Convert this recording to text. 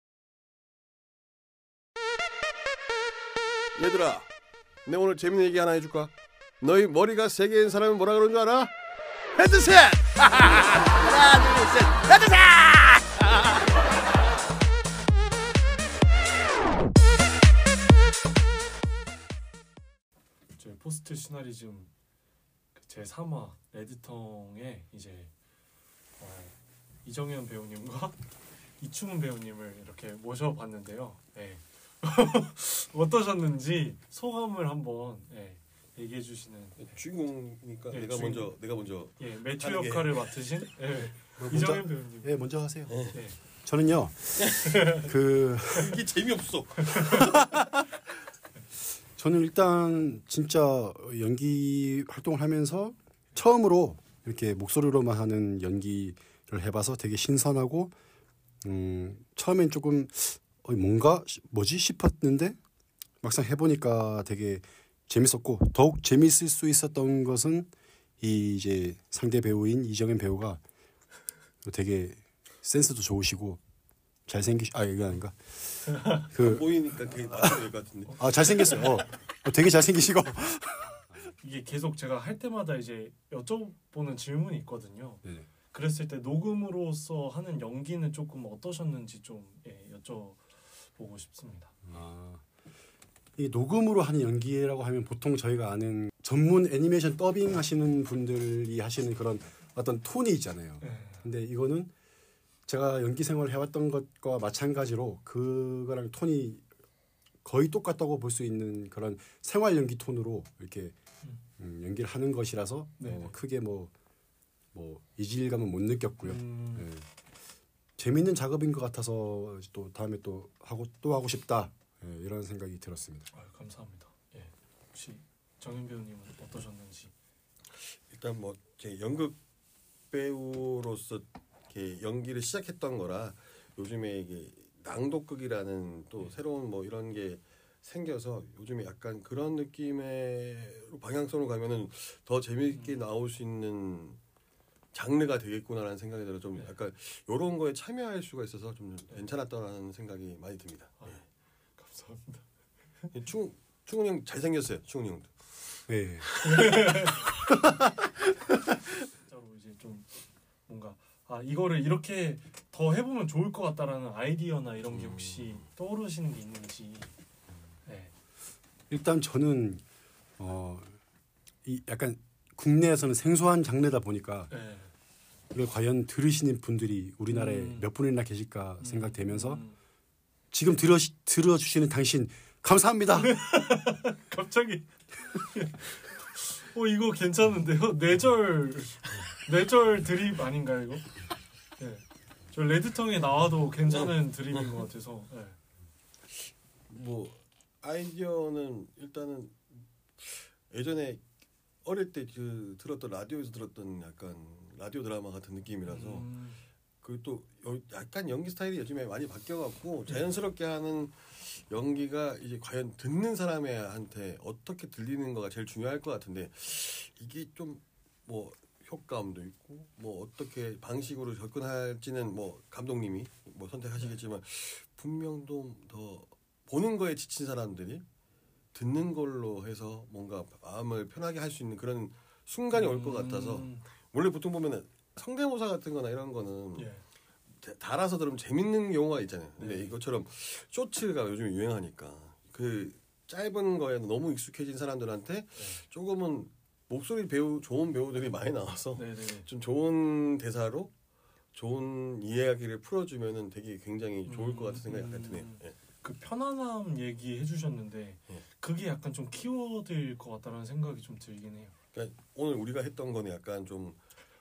얘들아, 내 오늘 재밌는 얘기 하나 해줄까? 너희 머리가 세 개인 사람이 뭐라 그러는 줄 알아? 헤드셋! 하나, 둘, 셋, 헤드셋! 저희 포스트 시나리즘 제 3화 레드텅에 이제 어, 이정현 배우님과 이충훈 배우님을 이렇게 모셔봤는데요. 네. 어떠셨는지 소감을 한번 예, 얘기해 주시는 주인공이니까 네, 내가 주인공. 먼저 내가 먼저 예, 매튜 하는 게. 역할을 맡으신 예, 먼저- 이정현 배우님. 예, 먼저 하세요. 네. 저는요, 그, 이게 재미없어. 저는 일단 진짜 연기 활동을 하면서 처음으로 이렇게 목소리로만 하는 연기를 해봐서 되게 신선하고, 음, 처음엔 조금, 어, 뭔가, 시- 뭐지? 싶었는데, 막상 해보니까 되게 재밌었고, 더욱 재밌을 수 있었던 것은 이 이제 상대 배우인 이정현 배우가 되게 센스도 좋으시고, 잘생기시, 아, 이거 아닌가? 그, 보이니까 그게 맞아야 될것 같은데. 아 잘생겼어요. 어. 어, 되게 잘생기시고. 이게 계속 제가 할 때마다 이제 여쭤보는 질문이 있거든요. 네. 그랬을 때 녹음으로서 하는 연기는 조금 어떠셨는지 좀 예, 여쭤보고 싶습니다. 아, 이 녹음으로 하는 연기라고 하면 보통 저희가 아는 전문 애니메이션 더빙 하시는 분들이 하시는 그런 어떤 톤이 있잖아요. 예. 근데 이거는 제가 연기 생활을 해왔던 것과 마찬가지로 그거랑 톤이 거의 똑같다고 볼 수 있는 그런 생활 연기 톤으로 이렇게 음, 연기를 하는 것이라서. 뭐 크게 뭐, 뭐 이질감은 못 느꼈고요. 음, 예. 재밌는 작업인 것 같아서 또 다음에 또 하고 또 하고 싶다 예, 이런 생각이 들었습니다. 아유, 감사합니다. 예. 혹시 정현 배우님은 어떠셨는지? 일단 뭐 제 연극 배우로서 이렇게 연기를 시작했던 거라 요즘에 이게 낭독극이라는 또 새로운 뭐 이런 게 생겨서 요즘에 약간 그런 느낌의 방향성으로 가면은 더 재미있게 나올 수 있는 장르가 되겠구나라는 생각이 들어 좀 약간 이런 거에 참여할 수가 있어서 좀 괜찮았다라는 생각이 많이 듭니다. 감사합니다. 예. 충 충훈 형 잘생겼어요. 충훈 형도. 예. 진짜로 이제 좀 뭔가 아 이거를 이렇게 더 해보면 좋을 것 같다라는 아이디어나 이런 게 혹시 떠오르시는 게 있는지. 네. 일단 저는 어, 이 약간 국내에서는 생소한 장르다 보니까 네. 이걸 과연 들으시는 분들이 우리나라에 음. 몇 분이나 계실까 생각되면서 음, 지금 들어 들어주시는 당신 감사합니다. 갑자기 어 이거 괜찮은데요? 뇌절 뇌절 드립 아닌가요 이거? 네. 저 레드텅에 나와도 괜찮은 드립인 것 같아서. 네. 뭐 아이디어는 일단은 예전에 어릴 때 그 들었던 라디오에서 들었던 약간 라디오 드라마 같은 느낌이라서 음, 그리고 또 여- 약간 연기 스타일이 요즘에 많이 바뀌어갖고 자연스럽게 하는 연기가 이제 과연 듣는 사람한테 어떻게 들리는 거가 제일 중요할 것 같은데 이게 좀 뭐 효과음도 있고 뭐 어떻게 방식으로 접근할지는 뭐 감독님이 뭐 선택하시겠지만 분명 좀더 보는 거에 지친 사람들이 듣는 걸로 해서 뭔가 마음을 편하게 할 수 있는 그런 순간이 올 것 같아서 음, 원래 보통 보면은 성대모사 같은 거나 이런 거는 예. 다- 달아서 들으면 재밌는 경우가 있잖아요. 근데 네. 이것처럼 쇼츠가 요즘 유행하니까 그 짧은 거에 너무 익숙해진 사람들한테 조금은 목소리 배우 좋은 배우들이 많이 나와서 네네. 좀 좋은 대사로 좋은 이야기를 풀어주면은 되게 굉장히 좋을 것 같은 생각이 약간 드네요. 예. 그 편안함 얘기해 주셨는데 예. 그게 약간 좀 키워드일 것 같다는 생각이 좀 들긴 해요. 그러니까 오늘 우리가 했던 거는 약간 좀